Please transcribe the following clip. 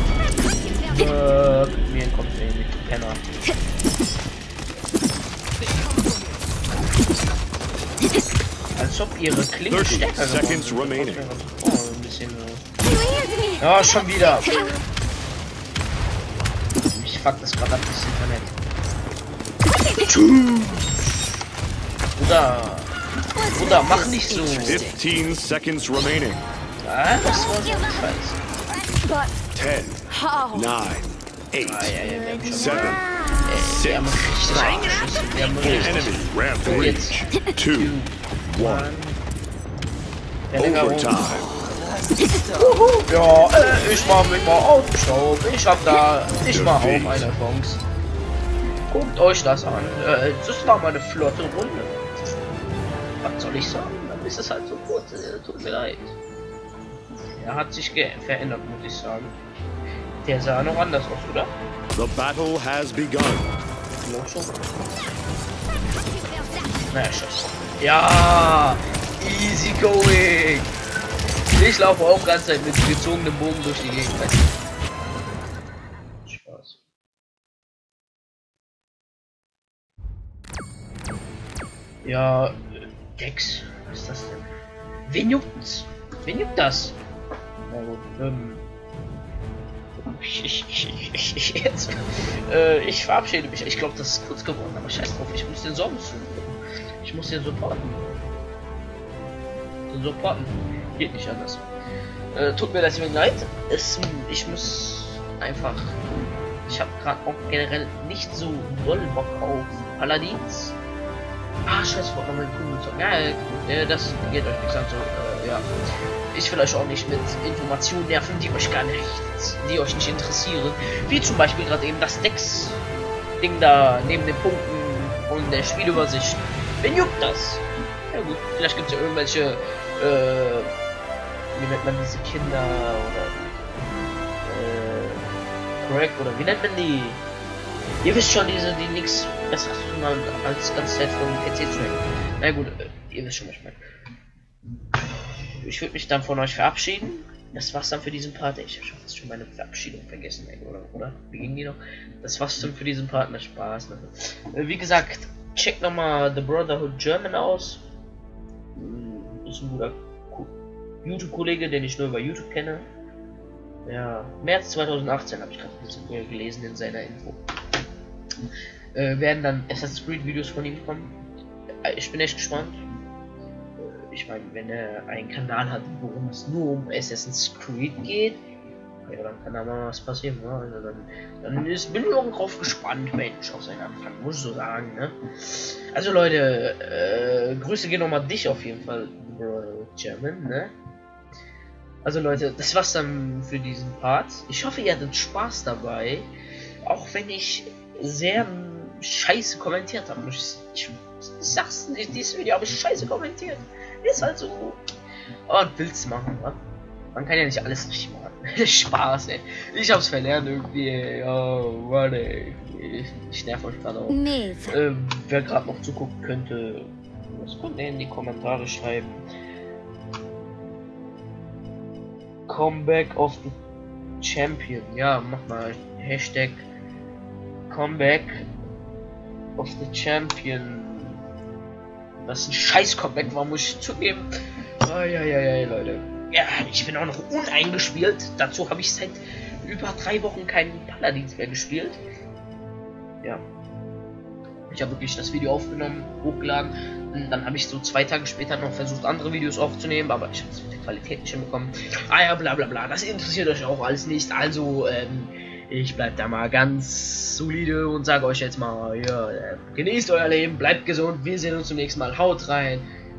Äh, mir kommt mit Penner. Als ob ihre Klingen 30 stärker geworden seconds sind. remaining. Oh, ein bisschen. Äh, You hears me. ja, schon wieder. Ich fuck das gerade ab, das Internet. Bruder. Bruder, mach nicht so. 15 seconds remaining. Ah, das war so ein Scheiß. But 10, how? 9, 8, Ah, ja, ja, wir haben schon 7, Wir haben richtig abgeschossen. Wir haben richtig enemy rampage. 2, 1. Verlängerung. Overtime. Ja, äh, ich mach mich mal auf den Show. Ich hab da nicht mal auch eine Chance. Guckt euch das an. Äh, das war mal eine flotte Runde. Was soll ich sagen? Dann ist es halt so kurz. Äh, tut mir leid. Er hat sich verändert, muss ich sagen. Der sah noch anders aus, oder? The battle has begun. Ja, schon. Naja, scheiße. Ja! Easy going! Ich laufe auch ganz Zeit mit gezogenem Bogen durch die Gegend. Spaß. Ja, Dex, was ist das denn? Wen juckt's? Wen juckt das? Na gut, ähm. ich, ich, ich, ich, jetzt, äh, ich verabschiede mich. Ich glaube, das ist kurz geworden, aber scheiß drauf, ich muss den Sorgen zu. Ich muss den supporten. Supporten. Geht nicht anders. Äh, tut mir deswegen leid. Es, ich muss einfach. Ich habe gerade auch generell nicht so doll Bock auf Paladins. Ah, scheiß Wort nochmal Kugelzocken. Ja, äh, das geht euch nicht an so. Äh, ja. Ich will euch auch nicht mit Informationen nerven, die euch gar nicht, die euch nicht interessieren. Wie zum Beispiel gerade eben das Dex-Ding da neben den Punkten und der Spielübersicht. Wen juckt das? Ja gut, vielleicht gibt es ja irgendwelche, äh, wie nennt man diese Kinder oder äh, Crack oder wie nennt man die? Ihr wisst schon, diese, die nichts besseres tun haben, als ganz Zeit von PC zu hängen. Na gut, äh, ihr wisst schon, was ich meine. Ich würde mich dann von euch verabschieden. Das war's dann für diesen Part. Ich habe jetzt schon meine Verabschiedung vergessen, oder? Oder? Wie ging die noch? Das war's dann für diesen Part. Spaß. Ne? Wie gesagt, checkt nochmal The Brotherhood German aus. Hm, Ist ein guter YouTube-Kollege, den ich nur über YouTube kenne. Ja, März 2018 habe ich gerade gelesen in seiner Info. Äh, werden dann Assassin's Creed Videos von ihm kommen. Äh, ich bin echt gespannt. Äh, ich meine, wenn er einen Kanal hat, worum es nur um Assassin's Creed geht, ja, dann kann da mal was passieren. Ne? Also dann, dann ist, bin ich auch drauf gespannt, Mensch, auf seinen Anfang, muss ich so sagen. Ne? Also Leute, äh, Grüße gehen nochmal dich auf jeden Fall, Bro German, ne? Also Leute, das war's dann für diesen Part. Ich hoffe, ihr hattet Spaß dabei. Auch wenn ich sehr scheiße kommentiert habe. Ich, ich, ich sag's nicht, dieses Video habe ich scheiße kommentiert. Ist halt so. Aber oh, will's machen, wa? Man kann ja nicht alles richtig machen. Spaß, ey. Ich hab's verlernt irgendwie, ey. Oh, ey. Ich, ich nerv euch gerade auch. Nee. Äh, wer gerade noch zuguckt, könnte was könnt ihr in die Kommentare schreiben. Comeback of the Champion. Ja, mach mal Hashtag Comeback of the Champion. Was ein scheiß Comeback war, muss ich zugeben. Oh, ja, ja, ja, Leute. Ja, ich bin auch noch uneingespielt. Dazu habe ich seit über drei Wochen keinen Paladins mehr gespielt. Ja. Ich habe wirklich das Video aufgenommen, hochgeladen. Und dann habe ich so zwei Tage später noch versucht, andere Videos aufzunehmen, aber ich habe es mit der Qualität nicht hinbekommen. Ah ja, bla bla bla. Das interessiert euch auch alles nicht. Also, ähm, ich bleib da mal ganz solide und sage euch jetzt mal, ja, genießt euer Leben, bleibt gesund, wir sehen uns zum nächsten Mal, haut rein